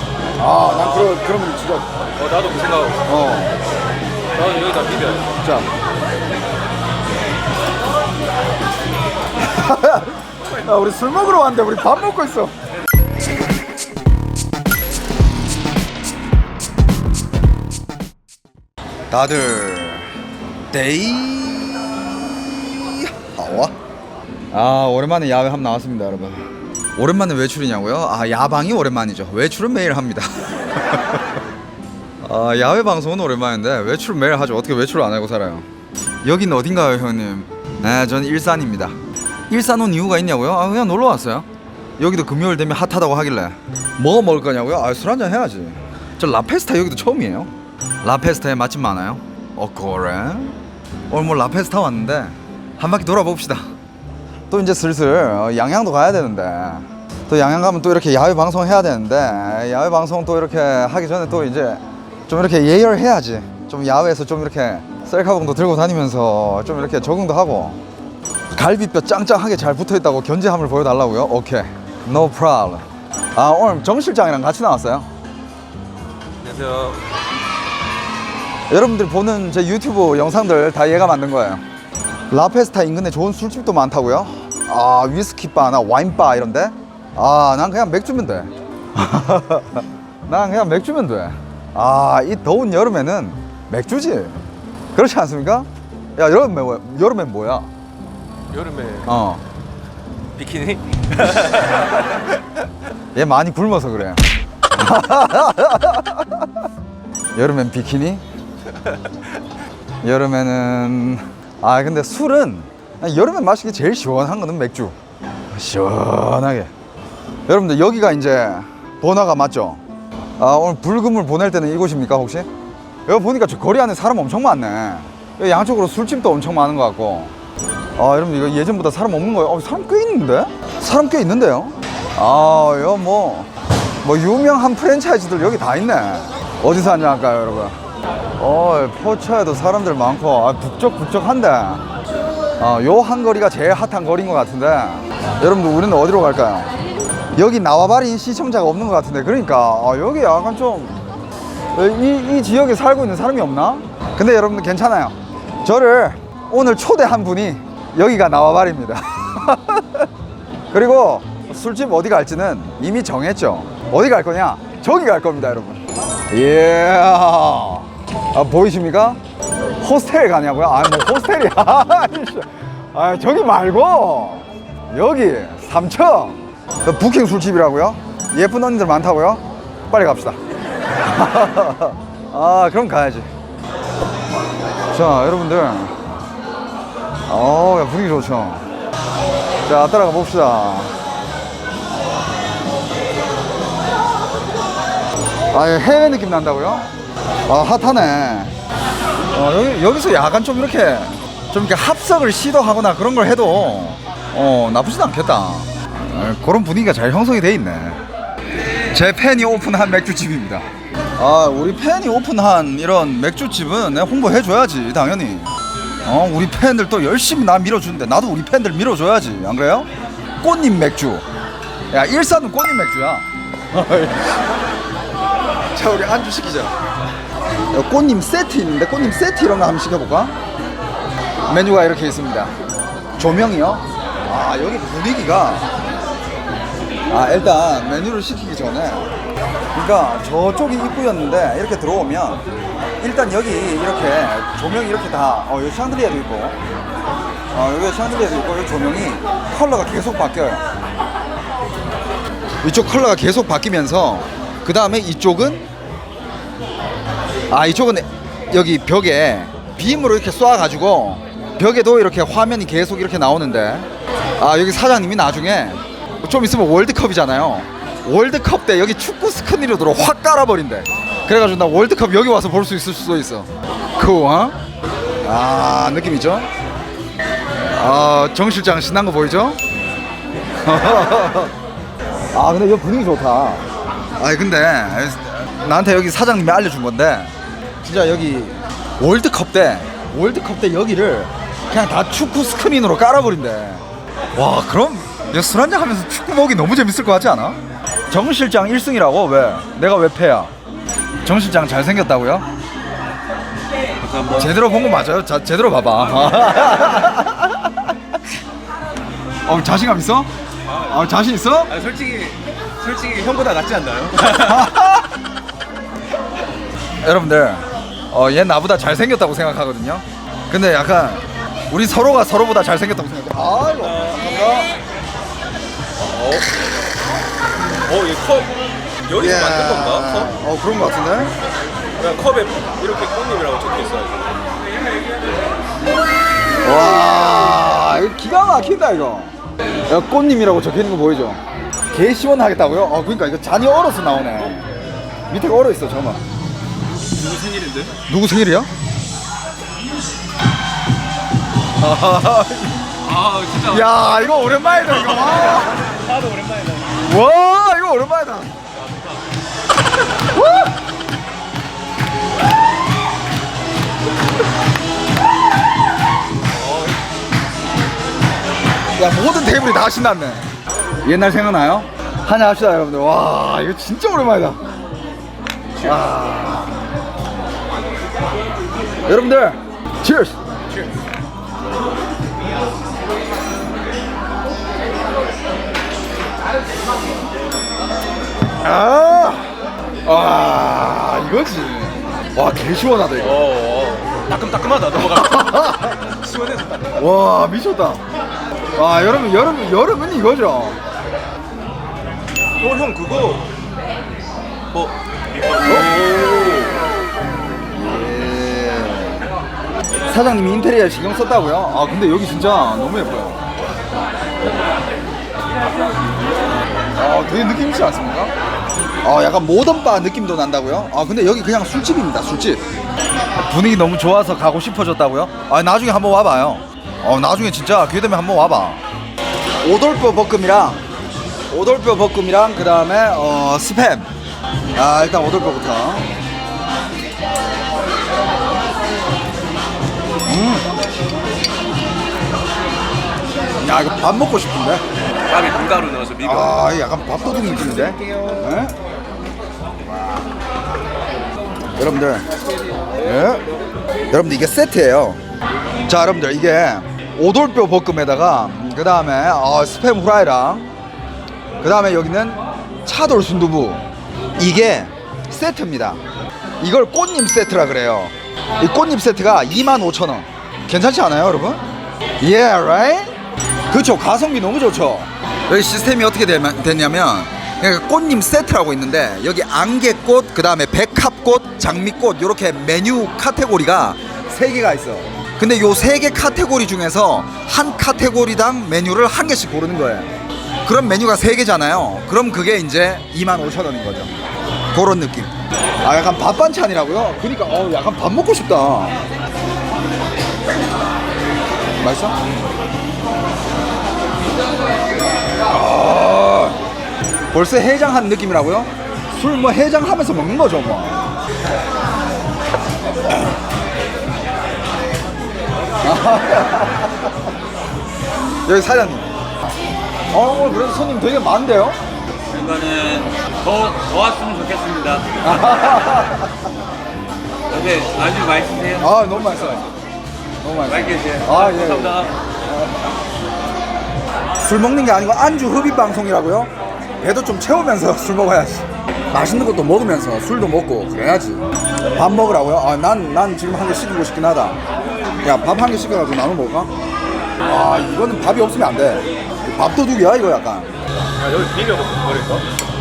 아, 난 그러, 그러면 진짜, 어 나도 그 생각하고. 어, 나도 여기다 비벼. 자. 아, 우리 술 먹으러 왔는데 우리 밥 먹고 있어. 다들 데이 하와? 아 오랜만에 야외 한번 나왔습니다 여러분 오랜만에 외출이냐고요? 아 야방이 오랜만이죠. 외출은 매일 합니다. 아 야외 방송은 오랜만인데 외출은 매일 하죠? 어떻게 외출을 안 하고 살아요? 여긴 어딘가요 형님? 네 저는 일산입니다. 일산 온 이유가 있냐고요? 아 그냥 놀러 왔어요. 여기도 금요일 되면 핫하다고 하길래. 뭐 먹을 거냐고요? 아 술 한잔 해야지. 저 라페스타 여기도 처음이에요. 라페스타에 맛집 많아요? 어 그래? 오늘 뭐 라페스타 왔는데 한 바퀴 돌아봅시다 또 이제 슬슬 어, 양양도 가야 되는데 또 양양 가면 또 이렇게 야외 방송 해야 되는데 야외 방송 또 이렇게 하기 전에 또 이제 좀 이렇게 예열해야지 좀 야외에서 좀 이렇게 셀카봉도 들고 다니면서 좀 이렇게 적응도 하고 갈비뼈 짱짱하게 잘 붙어있다고 견제함을 보여달라고요? 오케이 no problem 아 오늘 정 실장이랑 같이 나왔어요 안녕하세요. 여러분들 보는 제 유튜브 영상들 다 얘가 만든 거예요. 라페스타 인근에 좋은 술집도 많다고요? 아 위스키 바나 와인 바 이런데? 아 난 그냥 맥주면 돼. 난 그냥 맥주면 돼. 아 이 더운 여름에는 맥주지. 그렇지 않습니까? 야 여름에 뭐 여름엔 뭐야? 여름에 어. 비키니? 얘 많이 굶어서 그래. 여름엔 비키니? 여름에는 아 근데 술은 여름에 마시기 제일 시원한 거는 맥주. 시원하게. 여러분들 여기가 이제 번화가 맞죠? 아 오늘 불금을 보낼 때는 이곳입니까 혹시? 여기 보니까 저 거리 안에 사람 엄청 많네. 여기 양쪽으로 술집도 엄청 많은 것 같고. 아 여러분 이거 예전보다 사람 없는 거예요? 어, 사람 꽤 있는데? 사람 꽤 있는데요? 아 이거 뭐, 뭐 유명한 프랜차이즈들 여기 다 있네 어디서 앉아 할까요 여러분? 어 포차에도 사람들 많고 아, 북적북적한데 아, 요 한거리가 제일 핫한 거리인 것 같은데 여러분들 우리는 어디로 갈까요? 여기 나와바리 시청자가 없는 것 같은데 그러니까 아, 여기 약간 좀 이, 이 지역에 살고 있는 사람이 없나? 근데 여러분들 괜찮아요 저를 오늘 초대한 분이 여기가 나와바리입니다 그리고 술집 어디 갈지는 이미 정했죠 어디 갈 거냐? 저기 갈 겁니다 여러분 예 아, 보이십니까? 호스텔 가냐고요? 아, 뭐 호스텔이야. 아, 저기 말고 여기 3층 그 부킹 술집이라고요? 예쁜 언니들 많다고요? 빨리 갑시다. 아, 그럼 가야지. 자, 여러분들. 어, 야, 분위기 좋죠. 자, 따라가 봅시다. 아, 해외 느낌 난다고요? 아, 핫하네. 어, 여기, 여기서 약간 좀 이렇게, 좀 이렇게 합석을 시도하거나 그런 걸 해도, 어, 나쁘진 않겠다. 아, 그런 분위기가 잘 형성이 돼 있네. 제 팬이 오픈한 맥주집입니다. 아, 우리 팬이 오픈한 이런 맥주집은 홍보해줘야지, 당연히. 어, 우리 팬들 또 열심히 나 밀어주는데, 나도 우리 팬들 밀어줘야지. 안 그래요? 꽃잎 맥주. 야, 일산은 꽃잎 맥주야. 자, 우리 안주 시키자. 야, 꽃님 세트 있는데 꽃님 세트 이런 거 한번 시켜볼까? 메뉴가 이렇게 있습니다. 조명이요? 아 여기 분위기가 아 일단 메뉴를 시키기 전에 그러니까 저쪽이 입구였는데 이렇게 들어오면 일단 여기 이렇게 조명이 이렇게 다 어, 여기 샹들리에도 있고 어, 여기 샹들리에도 있고 여기 조명이 컬러가 계속 바뀌어요. 이쪽 컬러가 계속 바뀌면서 그 다음에 이쪽은 아 이쪽은 여기 벽에 빔으로 이렇게 쏴가지고 벽에도 이렇게 화면이 계속 이렇게 나오는데. 아 여기 사장님이 나중에 좀 있으면 월드컵이잖아요. 월드컵 때 여기 축구 스크린으로 확 깔아버린대. 그래가지고 나 월드컵 여기 와서 볼 수 있을 수도 있어. 그 어? 아 느낌이죠? 아정 실장 신난 거 보이죠? 아 근데 여기 분위기 좋다. 아 근데 나한테 여기 사장님이 알려준 건데 진짜 여기 월드컵 때 월드컵 때 여기를 그냥 다 축구 스크린으로 깔아버린대 와 그럼 술 한잔 하면서 축구 보기 너무 재밌을 것 같지 않아? 정 실장 1승이라고 왜? 내가 왜 패야? 정 실장 잘 생겼다고요? 제대로 본 거 맞아요? 자, 제대로 봐봐. 어 자신감 있어? 어 자신 있어? 아 솔직히 솔직히 형보다 낫지 않나요? 여러분들, 어, 얘 나보다 잘생겼다고 생각하거든요. 근데 약간 우리 서로가 서로보다 잘생겼다고 생각해. 아이고, 감사합니다. 어이 컵 여기서 예. 만든 건가? 컵? 어 그런 거 같은데? 그냥 컵에 이렇게 꽃님이라고 적혀 있어요. 와, 이거 기가 막힌다 이거. 야, 꽃님이라고 적혀 있는 거 보이죠? 개 시원하겠다고요? 어, 그러니까 이거 잔이 얼어서 나오네. 밑에가 얼어 있어, 잠깐만. 누구 생일인데? 누구 생일이야? 아 진짜. 야, 이거 오랜만이다 이거. 와, 나도 오랜만이다. 와 이거 오랜만이다. 야 모든 테이블이 다 신났네 옛날 생각나요? 한잔 합시다 여러분들 와 이거 진짜 오랜만이다 와. 여러분들 cheers 아, 와 이거지 와 개 시원하다 이거 어, 어. 따끔따끔하다 넘어가. 시원해서 따끔. 와 미쳤다 와 여러분 여러분 여름은 이거죠 어 형 그거 뭐 예. 사장님이 인테리어 신경 썼다고요? 아 근데 여기 진짜 너무 예뻐요 아 되게 느낌 있지 않습니까? 아 약간 모던바 느낌도 난다고요? 아 근데 여기 그냥 술집입니다 술집 분위기 너무 좋아서 가고 싶어졌다고요? 아 나중에 한번 와봐요 어 나중에 진짜 기회 되면 한번 와봐 오돌뼈 볶음이랑 오돌뼈 볶음이랑 그 다음에 어 스팸 아 일단 오돌뼈부터 야 이거 밥 먹고 싶은데 밥에 밀가루 넣어서 밀가루. 아 약간 밥도둑 느낌인데 네? 여러분들 예? 여러분들 이게 세트예요 자 여러분들 이게 오돌뼈 볶음에다가 그 다음에 어, 스팸 후라이랑 그 다음에 여기는 차돌 순두부 이게 세트입니다 이걸 꽃님 세트라 그래요 이 꽃님 세트가 25,000원 괜찮지 않아요 여러분? Yeah right? 그렇죠. 가성비 너무 좋죠. 여기 시스템이 어떻게 되면, 되냐면 꽃님 세트라고 있는데 여기 안개꽃 그 다음에 백합꽃 장미꽃 이렇게 메뉴 카테고리가 세 개가 있어. 근데 요 세 개 카테고리 중에서 한 카테고리당 메뉴를 한 개씩 고르는 거예요. 그럼 메뉴가 세 개잖아요. 그럼 그게 이제 25,000원인 거죠. 그런 느낌. 아 약간 밥 반찬이라고요? 그러니까 어 약간 밥 먹고 싶다. 맛있어? 아, 벌써 해장한 느낌이라고요? 술 뭐 해장하면서 먹는 거죠 뭐. 여기 사장님. 어, 오늘 그래도 손님 되게 많은데요? 이거는 더, 더 왔으면 좋겠습니다. 근데 아주 맛있으세요? 아, 너무 맛있어요. 너무 맛있어요. 맛있게 드세요. 아, 예. 감사합니다. 술 먹는 게 아니고 안주 흡입 방송이라고요? 배도 좀 채우면서 술 먹어야지. 맛있는 것도 먹으면서 술도 먹고 그래야지. 밥 먹으라고요? 아, 난, 난 지금 한 개 시키고 싶긴 하다. 야, 밥 한 개 시켜가지고 나눠 먹을까? 아, 이거는 밥이 없으면 안 돼. 밥도둑이야, 이거 약간. 아 여기 비벼 버릴까?